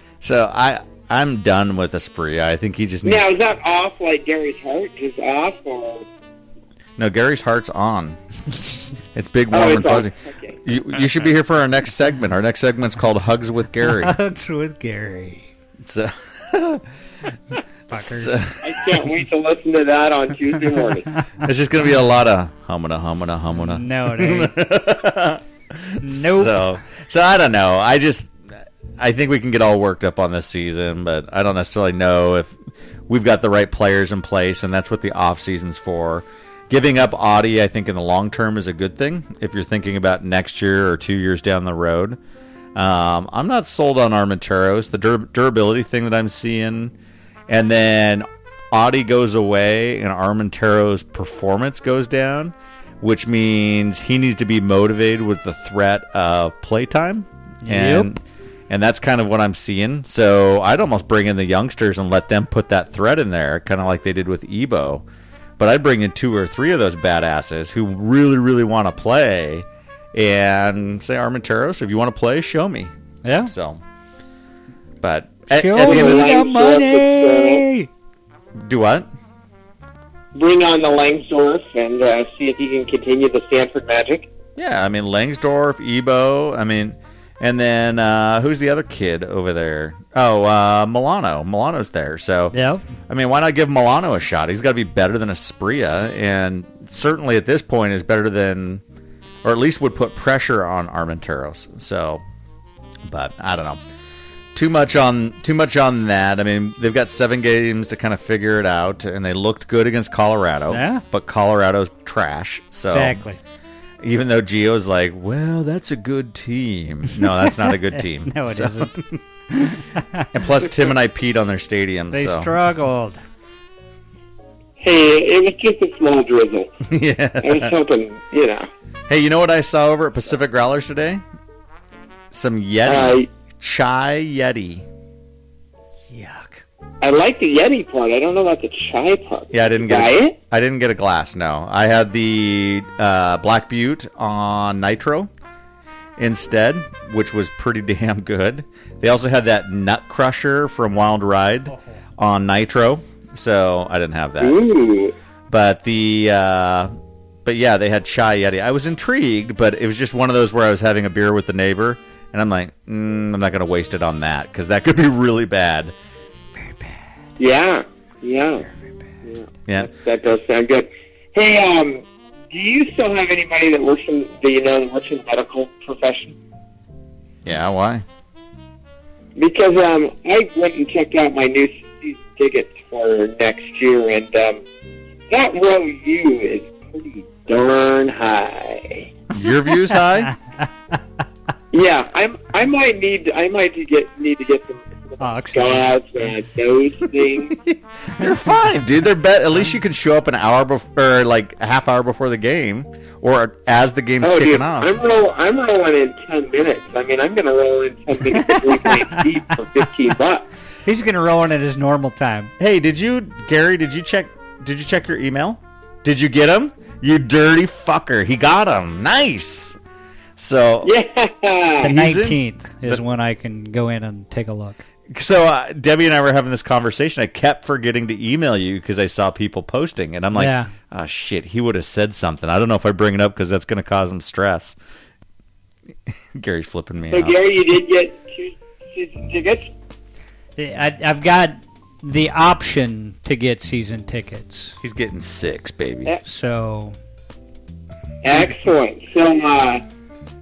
so I, I'm done with Esprit. I think he just needs Now is that off like Gary's heart? Just off or? No, Gary's heart's on. It's big, warm, Oh, and it's off. fuzzy. Okay. You, you should be here for our next segment. Our next segment's called Hugs with Gary. That's with Gary. So, Fuckers. I can't wait to listen to that on Tuesday morning. It's just gonna be a lot of humana, humana, humana. No, it ain't. nope. So, so I don't know. I just, I think we can get all worked up on this season, but I don't necessarily know if we've got the right players in place, and that's what the off season's for. Giving up Audi, I think, in the long term is a good thing if you're thinking about next year or two years down the road. Um, I'm not sold on Armenteros. The dur- durability thing that I'm seeing, and then Audi goes away, and Armentero's performance goes down, which means he needs to be motivated with the threat of playtime. And, and that's kind of what I'm seeing. So I'd almost bring in the youngsters and let them put that threat in there, kind of like they did with Ebo. But I'd bring in two or three of those badasses who really, really want to play and say, Armenteros, if you want to play, show me. Yeah. So, but at- Show at the me end of the the the line, show up with money. do what? Bring on the Langsdorff and uh, see if he can continue the Stanford magic. Yeah, I mean Langsdorf, Ebo. I mean, and then uh, who's the other kid over there? Oh, uh, Milano. Milano's there. So Yep. I mean, why not give Milano a shot? He's got to be better than Espria, and certainly at this point is better than, or at least would put pressure on Armenteros. So, but I don't know. Too much on too much on that. I mean, they've got seven games to kind of figure it out, and they looked good against Colorado. Yeah. But Colorado's trash. So Exactly. even though Gio's like, well, that's a good team. No, that's not a good team. No, it So- not And plus, Tim and I peed on their stadium. They so. struggled. Hey, it was just a small drizzle. I yeah. was hoping, you know. Hey, you know what I saw over at Pacific Growlers today? Some Yeti. I Chai Yeti. Yuck. I like the Yeti part. I don't know about the chai part. Yeah, I didn't get. Buy A, it. I didn't get a glass. No, I had the uh, Black Butte on Nitro instead, which was pretty damn good. They also had that Nut Crusher from Wild Ride Oh. on Nitro, so I didn't have that. Ooh. But the uh, but yeah, they had chai yeti. I was intrigued, but it was just one of those where I was having a beer with the neighbor, and I'm like, mm, I'm not gonna waste it on that because that could be really bad. Yeah. Yeah. Yeah, That does sound good. Hey, um, do you still have anybody that works in that you know that works in the medical profession? yeah. Why? Because um, I went and checked out my new season tickets for next year, and um, that row U is pretty darn high. Your views high? Yeah, I'm. I might need. I might to get need to get some. Oxygen. God's uh, nose thing. You're fine, dude. They're bet. At least you can show up an hour before, or like a half hour before the game, or as the game's Oh, kicking dude, off. I'm roll, I'm rolling in ten minutes. I mean, I'm gonna roll in ten minutes of three pints deep for fifteen bucks. He's gonna roll in at his normal time. Hey, did you, Gary? Did you check? Did you check your email? Did you get him? You dirty fucker! He got him. Nice. So The Yeah. He's in- nineteenth is when I can go in and take a look. so uh, Debbie and I were having this conversation. I kept forgetting to email you because I saw people posting, and I'm like, Yeah. "Oh shit, he would have said something." I don't know if I bring it up because that's going to cause him stress. Gary's flipping me So out. Gary, you did get two season tickets. I, I've got the option to get season tickets, He's getting six, baby. Yeah. so Excellent. So, uh,